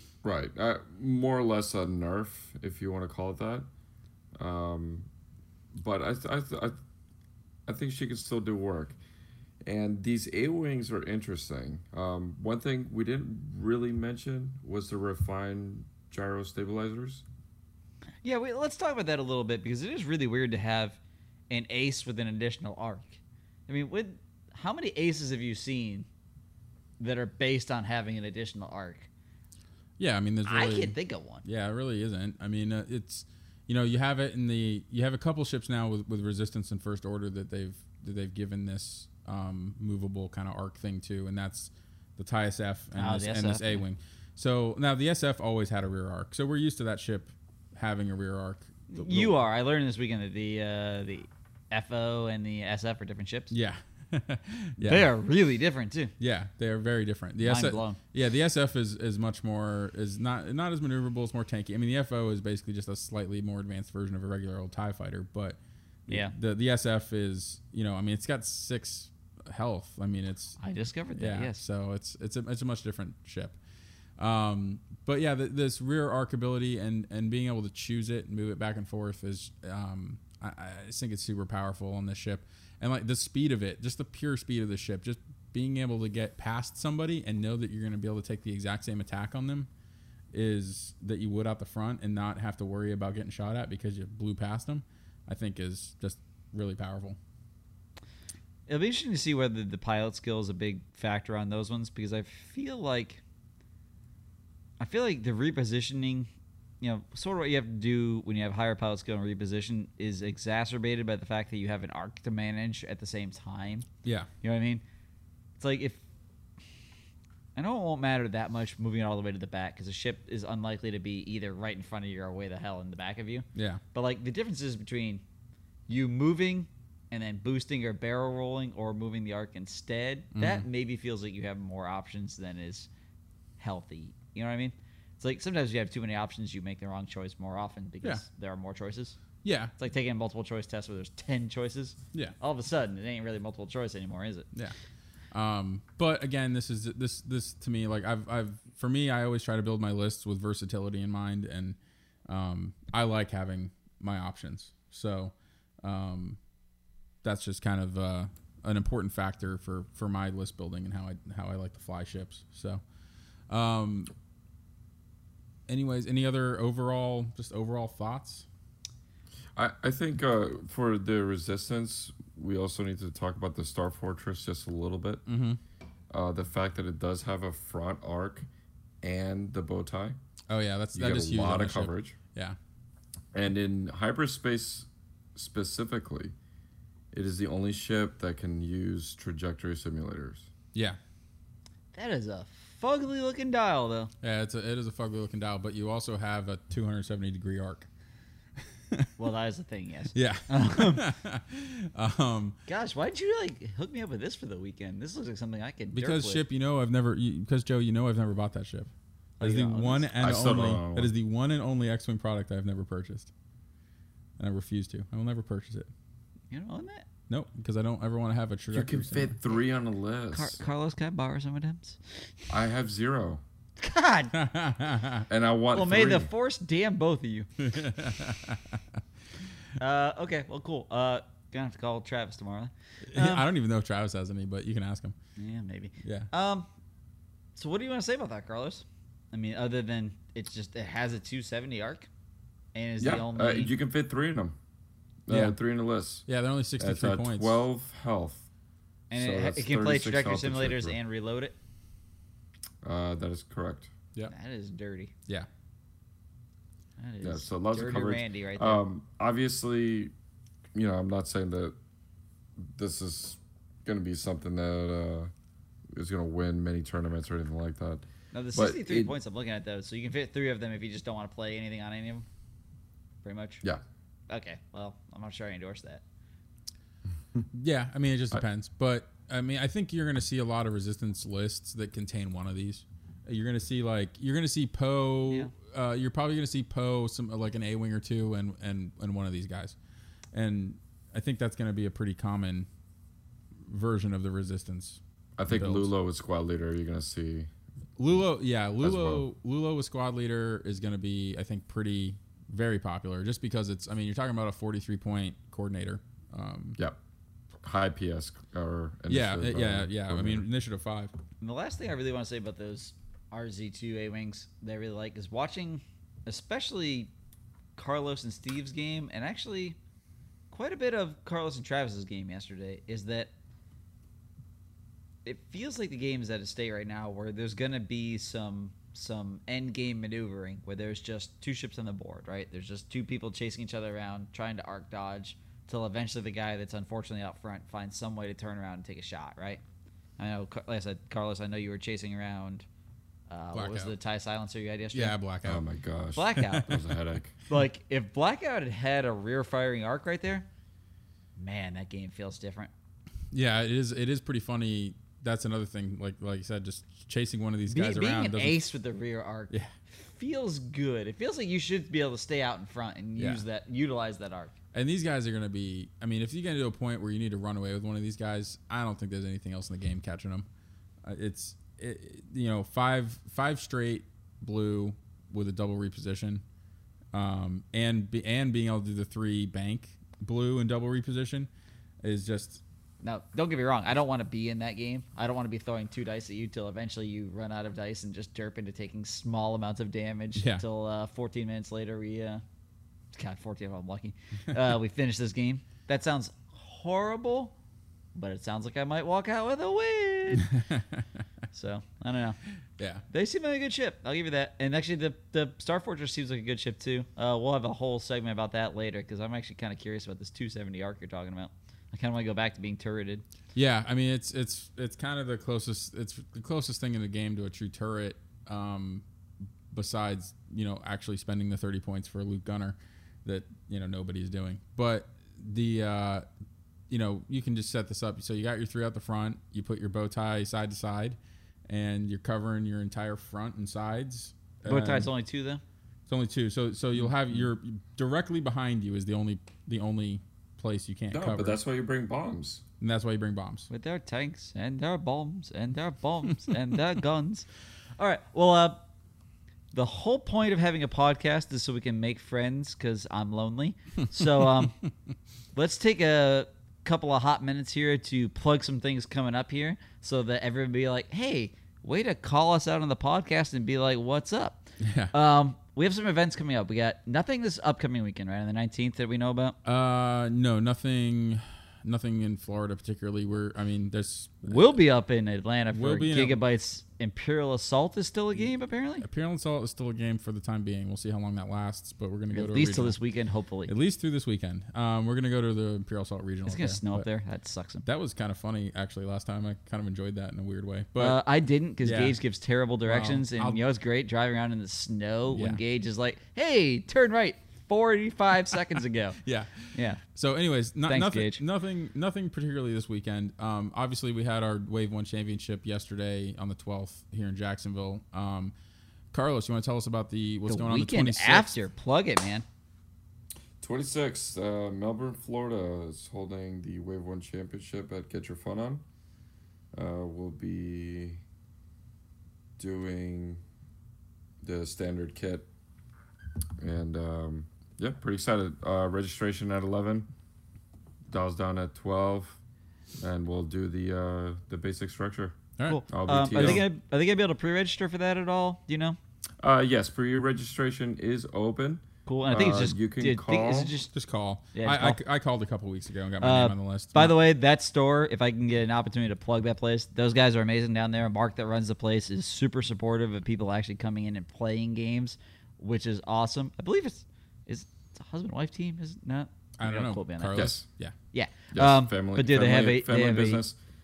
Right. Uh, more or less a nerf, if you want to call it that. Um, but I, th- I, th- I, I think she can still do work. And these A wings are interesting. Um, one thing we didn't really mention was the refined gyro stabilizers. Yeah, wait, let's talk about that a little bit because it is really weird to have an ace with an additional arc. I mean, with how many aces have you seen that are based on having an additional arc? yeah. I mean, there's I really, can't think of one. Yeah, it really isn't. I mean, uh, it's you know you have it in the you have a couple ships now with, with resistance and first order that they've that they've given this um, movable kind of arc thing to, and that's the TIE SF and Oh, this, the and this SF, A wing. So now the SF always had a rear arc, so we're used to that ship having a rear arc. The- the- You are. I learned this weekend that the uh, the FO and the SF are different ships. Yeah. yeah. They are really different too. Yeah, they are very different. The Mind SF, blown. yeah, the SF is is much more is not not as maneuverable. It's more tanky. I mean, the FO is basically just a slightly more advanced version of a regular old Tie fighter, but Yeah. the the SF is you know I mean it's got six health. I mean it's I discovered that. yeah, Yes. so it's it's a it's a much different ship. Um, but yeah, this rear arc ability and and being able to choose it and move it back and forth is um, I, I think it's super powerful on this ship, and like the speed of it, just the pure speed of the ship, just being able to get past somebody and know that you're going to be able to take the exact same attack on them is that you would out the front and not have to worry about getting shot at because you blew past them. I think is just really powerful. It'll be interesting to see whether the pilot skill is a big factor on those ones because I feel like I feel like the repositioning, you know, sort of what you have to do when you have higher pilot skill and reposition is exacerbated by the fact that you have an arc to manage at the same time. Yeah, You know what I mean? It's like if I know it won't matter that much moving it all the way to the back because the ship is unlikely to be either right in front of you or way the hell in the back of you. yeah, But like the differences between you moving and then boosting or barrel rolling or moving the arc instead, that mm-hmm. maybe feels like you have more options than is healthy. You know what I mean? It's like sometimes you have too many options, you make the wrong choice more often because Yeah. there are more choices. yeah, It's like taking a multiple choice test where there's 10 choices. yeah. All of a sudden, it ain't really multiple choice anymore, is it? Yeah. Um, but again, this is this this to me like I've I've for me I always try to build my lists with versatility in mind, and um, I like having my options. So um, that's just kind of uh, an important factor for for my list building and how I how I like to fly ships. So. Um, anyways, any other overall just overall thoughts? I, I think uh, for the resistance, we also need to talk about the Star Fortress just a little bit. Mm-hmm. Uh, the fact that it does have a front arc and the bow tie. Oh yeah, that's You that get is a huge lot the of ship. coverage. Yeah. And in hyperspace specifically, it is the only ship that can use trajectory simulators. Yeah, That is a fugly looking dial, though. yeah, it's a, it is a fugly looking dial, but you also have a 270 degree arc. Well, that is the thing, yes. Yeah. um, Gosh, why did you like hook me up with this for the weekend? This looks like something I could. because derp with. ship, you know, I've never you, because Joe, you know, I've never bought that ship. That is you the one and I still don't only. That is the one and only X-wing product I've never purchased, and I refuse to. I will never purchase it. You don't own that? Nope, because I don't ever want to have a You trajectory. can fit three on a list. Car- Carlos, can I borrow some of them? I have zero, God. and I want. Well, may the force damn both of you. uh, okay, well, cool. Uh, gonna have to call Travis tomorrow. Um, I don't even know if Travis has any, but you can ask him. Yeah, maybe. Yeah. Um, so what do you want to say about that, Carlos? I mean, other than it's just it has a 270 arc, and is Yeah, the only uh, you can fit three in them. Uh, Yeah. three in the list. Yeah, they're only That's 63 uh, points. twelve health. and so it, it can play 36 trajectory simulators and reload it. Uh, that is correct. Yeah. That is dirty. Yeah. That is Yeah, so lots of dirty coverage. Randy right there. Um, obviously, you know, I'm not saying that this is going to be something that uh, is going to win many tournaments or anything like that. now the 63 it- points I'm looking at though, so you can fit three of them if you just don't want to play anything on any of them. Pretty much. Yeah. Okay. Well, I'm not sure I endorse that. Yeah, I mean it just I- depends, but I mean I think you're going to see a lot of resistance lists that contain one of these. You're going to see like you're going to see Poe. Yeah. Uh, you're probably going to see Poe some like an A wing or two, and and and one of these guys, and I think that's going to be a pretty common version of the resistance. I think Builds. Lulo is squad leader. You're going to see. Lulo, yeah, Lulo, well. Lulo with squad leader is going to be, I think, pretty very popular, just because it's. I mean, you're talking about a 43 point coordinator. Um, Yeah. High PS or yeah, yeah, yeah. I mean, initiative five. And the last thing I really want to say about those RZ2 A Wings that I really like is watching, especially Carlos and Steve's game, and actually quite a bit of Carlos and Travis's game yesterday, is that it feels like the game is at a state right now where there's going to be some some end game maneuvering where there's just two ships on the board, right? There's just two people chasing each other around, trying to arc dodge, till eventually the guy that's unfortunately out front finds some way to turn around and take a shot, right? I know, like I said, Carlos, I know you were chasing around. Uh, what was the tie silencer you had yesterday? Yeah, blackout. Oh my gosh. Blackout. That was a headache. like if Blackout had had a rear firing arc right there, man, that game feels different. Yeah, it is. It is pretty funny. That's another thing. Like like you said, just chasing one of these Be- guys being around. an ace with the rear arc Yeah. feels good. It feels like you should be able to stay out in front and Yeah. use that, utilize that arc. And these guys are going to be. I mean, if you get to a point where you need to run away with one of these guys, I don't think there's anything else in the game catching them. Uh, it's it, you know five five straight blue with a double reposition, um, and be, and being able to do the three bank blue and double reposition is just Now, don't get me wrong. I don't want to be in that game. I don't want to be throwing two dice at you till eventually you run out of dice and just derp into taking small amounts of damage Yeah. until uh, 14 minutes later we, uh, God, 14 if I'm lucky, uh, we finish this game. That sounds horrible, but it sounds like I might walk out with a win. so I don't know. yeah. They seem like a good ship. I'll give you that. And actually, the the Star Fortress seems like a good ship too. Uh, we'll have a whole segment about that later because I'm actually kind of curious about this 270 arc you're talking about. I kind of want to go back to being turreted. Yeah, I mean it's it's it's kind of the closest it's the closest thing in the game to a true turret, um, besides you know actually spending the thirty points for a Luke Gunner, that you know nobody's doing. But the uh, you know you can just set this up. So you got your three out the front. You put your bow tie side to side, and you're covering your entire front and sides. Bow tie's only two though. It's only two. So so you'll have your directly behind you is the only the only place you can't No, cover, but that's why you bring bombs. and that's why you bring bombs. With their tanks and their bombs and their bombs and their guns. All right. Well, uh, the whole point of having a podcast is so we can make friends because I'm lonely. So um, let's take a couple of hot minutes here to plug some things coming up here so that everyone be like, hey, way to call us out on the podcast and be like, what's up? Yeah. Um, we have some events coming up. We got nothing this upcoming weekend, right? On the 19th that we know about. Uh, no, nothing. Nothing in Florida particularly. We're I mean, there's We'll be up in Atlanta for We'll Gigabytes. Imperial Assault is still a game, apparently. Imperial Assault is still a game for the time being. We'll see how long that lasts, but we're gonna go At to a least till this weekend, hopefully. At least through this weekend. Um, we're gonna go to the Imperial Assault regional. It's gonna there, snow up there. That sucks. That was kind of funny actually last time. I kind of enjoyed that in a weird way. But uh, I didn't because yeah. Gage gives terrible directions, and I'll- you know it's great driving around in the snow when Gage is like, "Hey, turn right." Forty-five seconds ago. yeah. Yeah. So, anyways, no, Thanks, nothing, Gage. nothing, nothing particularly this weekend. Um, obviously, we had our Wave One Championship yesterday on the 12th here in Jacksonville. Um, Carlos, you want to tell us about the what's the going on the weekend 26th? after, plug it, man. 26, uh, Melbourne, Florida is holding the Wave 1 Championship at Get Your Fun On. Uh, we'll be doing the standard kit. And um, yeah, pretty excited. Uh, registration at 11, dials down at 12, and we'll do the uh, the basic structure. All right. Cool. I'll be Um, I TO. think I, I think I'd be able to pre-register for that at all. Do you know? Uh, yes, pre registration is open. Cool. And I think it's Uh, just you can dude, think- is call- it just Just call. Yeah, I, just I, call. I called a couple weeks ago and got my Uh, name on the list. By the way, that store, if I can get an opportunity to plug that place, those guys are amazing down there. Mark that runs the place is super supportive of people actually coming in and playing games, which is awesome. I believe it's is it's a husband wife team, is it not? I don't know. Quote me on that. Carlos. Yes. Yeah. Yeah. Yes, um, family. but dude, they have a family they have a, business.